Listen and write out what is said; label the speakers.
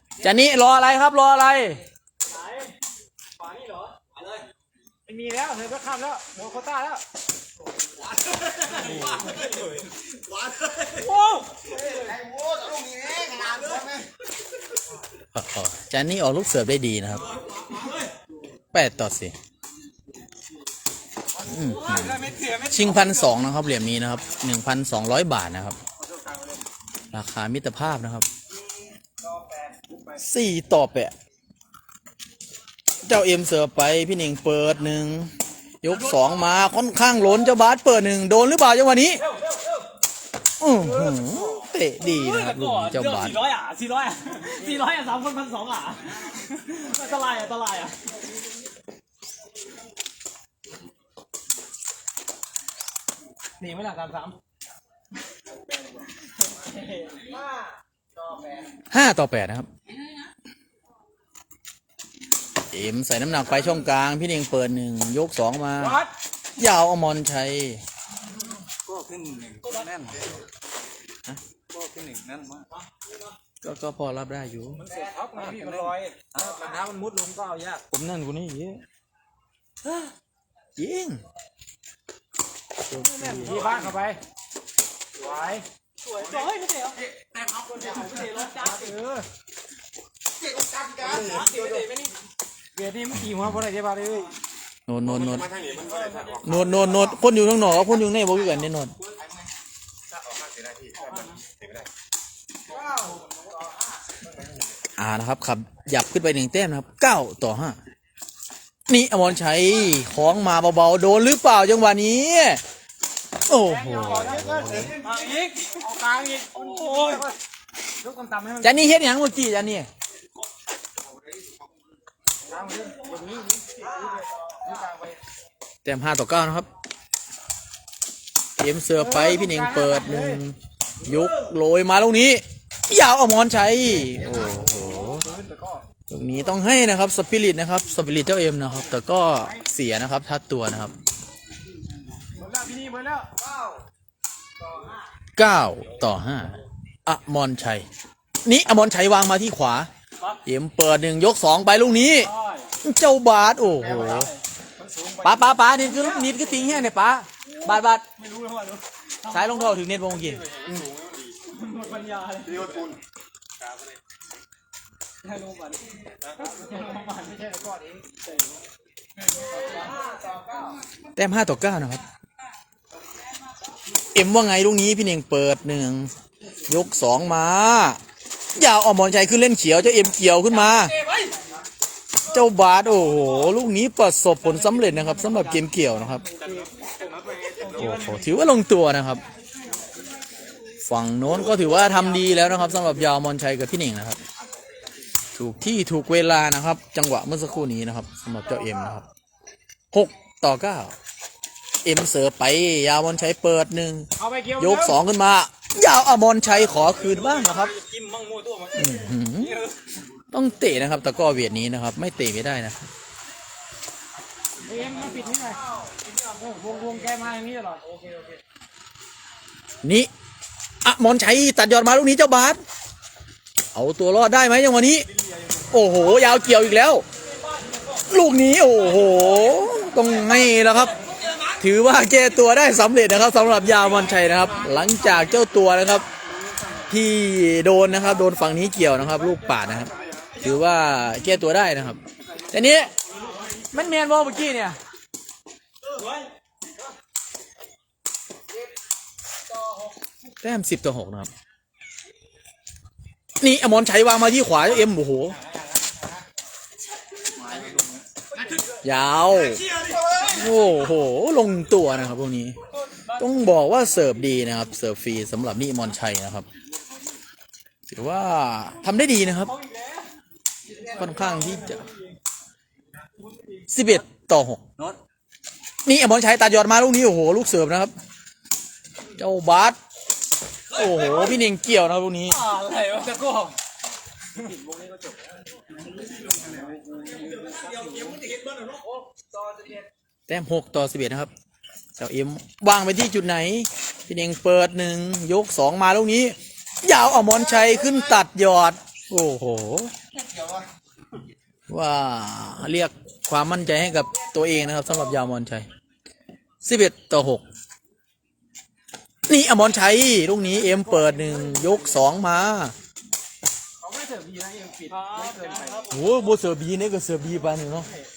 Speaker 1: จานี่รออะไรครับรออะไร
Speaker 2: ฝานี่เหรอไม่มีแล้วเธอก็ข้ามแล้วหมดโควต้าแล้วโอ้
Speaker 3: ไอ้โว้ยเอาลูกนี้ขนาดเลยไหม
Speaker 1: จานี่ออกลูกเสิร์ฟได้ดีนะครับ แปดต่อสี่ชิงพันสองนะครับเหรียญนี้นะครับหนึ่งพันสองร้อยบาทนะครับ ราคามิตรภาพนะครับสี่ต่อแปดจ้าเอ็มเสิร์ฟไปพี่หนิงเปิดหนึ่งยกสองมาค่อนข้างล้นเจ้าบาสเปิดหนึ่งโดนหรือเปล่าจังหวะนี้เตะดีนะครับลูกเจ้าบาส
Speaker 2: สี่ร้อยอะสี่ร้อยอะสี่ร้อยอะสามคนพันสองอะอันตรายอะอันตรายอะ หนีไม่หลักสามสาม
Speaker 1: ห้าต่อแปดนะครับ เอ็มใส่น้ำหนักไปช่องกลาง พี่หนิงเปิดหนึ่งยกสองมา
Speaker 2: วัด
Speaker 1: ยาวอมรชัย
Speaker 4: ก็ขึ้นหนึ่งแน่นก็ขึ้นหนึ่งแน่นมาก
Speaker 1: ก็ก็พอรับได้อยู่
Speaker 2: มันเสียท็อปไงพี่มันลอยแต่น้ำมันมุดลงก็เอายาก
Speaker 1: ผมนั่นกูนี่เยอะยิง
Speaker 2: ที่บ้านเข้าไปสวยสวยสวยไม่เสียแต่เขาคนเดียวไม่เสียรถจ้าเออเสียการการเสียไม่นี่เบียดนี่มันขี่หัวพอได้ใช่ป่ะเลย
Speaker 1: โนนโนนโนน
Speaker 3: มาทางนี้มันก็ได้ถ้าออก
Speaker 1: โนนโนนโนนคนอยู่ข้างนอกคนอยู่ในบอกอ
Speaker 3: ยได้ที่ถ้ามันเสียไม่ได้
Speaker 1: อ่านะครับขับหยับขึ้นไปหนึ่งแต้มนะครับเก้าต่อห้า นี่อมรชัยของมาเบาๆโดนหรือเปล่าจังหวะนี้ โอ้โห
Speaker 2: มาอีกเอากลางอีกโอ้ยยกต่ำให้มัน
Speaker 1: จานนี่เฮ็ดหยังเมื่อกี้จานนี่
Speaker 2: กลางไปดิอย่างนี้นี่กลางไป
Speaker 1: แต้มห้าต่อเก้านะครับเกมเสือไปพี่เน่งเปิดหนึ่งยกโรยมาลูกนี้ ยาวอมรชัยโอ้ ตรงนี้ต้องให้นะครับสปิริตนะครับสปิริตเจ้าเอ็มนะครับ แต่ก็เสียนะครับทัดตัวนะครับเก้าต่อห้าอมรชัย นี่อมรชัยวางมาที่ขวา เอ็มเปิดหนึ่งยกสองไปลูกนี้ เจ้าบาสโอ้โหป้าป้าป้านี่คือนิดก็ติงแห้งเนี่ยป้าบาสบาส
Speaker 2: ไม่รู้เลยว่ารู้
Speaker 1: สายรองเท้าถึงเน็ตวงกี้
Speaker 2: หมดปัญญาเลย ให้ลงมาให้ลงมาไม่ใช่ก้อนเอง
Speaker 1: แต้มห้าต่อเก้านะครับ เอ็มว่าไงลูกนี้พี่เน่งเปิดหนึ่งยกสองมายาวอมรชัยขึ้นเล่นเขียวเจ้าเอ็มเกี่ยวขึ้นมา เจ้าบาสโอ้โหลูกนี้ประสบผลสำเร็จนะครับสำหรับเกมเกี่ยวนะครับโอ้โหถือว่าลงตัวนะครับ ฝั่งโน้นก็ถือว่าทำดีแล้วนะครับสำหรับยาวอมรชัยกับพี่เน่งนะครับ ถูกที่ถูกเวลานะครับ จังหวะเมื่อสักครู่นี้นะครับสำหรับเจ้าเอ็มนะครับหกต่อเก้าเอ็มเสือไปยาวอมรชัยเปิดหนึ่ง
Speaker 2: เอาไปเกี่ยวย
Speaker 1: กสองขึ้นมา ยาวอมรชัยขอคืนบ้างนะครับ
Speaker 2: จิ้มมั่งมั่วตัวมา
Speaker 1: อื้อหือต้องเตะนะครับตะกร้อเวียดนี้นะครับ ไม่เตะไม่ได้นะ
Speaker 2: เอ็มมาปิดนี่หน่อยวงวงแกมาอย่างนี้ตลอดโอเคโอเค
Speaker 1: นี่อมรชัยตัดยอดมาลูกนี้เจ้าบาส เอาตัวรอดได้ไหมยังวันนี้ โอ้โห ยาวเกี่ยวอีกแล้ว ลูกนี้โอ้โหต้องให้แล้วครับ ถือว่าแก้ตัวได้สำเร็จนะครับสำหรับยาวมรชัยนะครับ หลังจากเจ้าตัวนะครับ ที่โดนนะครับ โดนฝั่งนี้เกี่ยวนะครับ ลูกปาดนะครับ ถือว่าแก้ตัวได้นะครับแต่นี้มันแมนบอลเมื่อกี้เนี่ยแต้มสิบต่อหกนะครับ นี่อมรชัยวางมาที่ขวาเอ็มโอ้โหยาวโอ้โหลงตัวนะครับพวกนี้ ต้องบอกว่าเสิร์ฟดีนะครับ เสิร์ฟฟรีสำหรับนิมนชัยนะครับถือว่าทำได้ดีนะครับ ค่อนข้างที่จะสิบเอ็ดต่อหกนี่อมรชัยตัดยอดมาลูกนี้โอ้โหลูกเสิร์ฟนะครับ เจ้าบาส โอ้โห พี่เน่งเกี่ยวนะครับลูกนี้
Speaker 2: อะไรวะจะก็
Speaker 1: แต้มหกต่อสิบเอ็ดนะครับ เจ้าเอ็มวางไปที่จุดไหน พี่เน่งเปิดหนึ่งยกสองมาลูกนี้ ยาวอมรชัยขึ้นตัดยอด โอ้โห ว่าเรียกความมั่นใจให้กับตัวเองนะครับสำหรับยาวอมรชัยสิบเอ็ดต่อหก นี่อมรชัยลูกนี้เอ็มเปิดหนึ่งยกสองมา
Speaker 2: เขาไม่เสิร์ฟดีนะเอ็มปิดไม่เกินไป
Speaker 1: โอ้โบเสือบีนี่ก็เสือบีไปหนึ่งเนาะ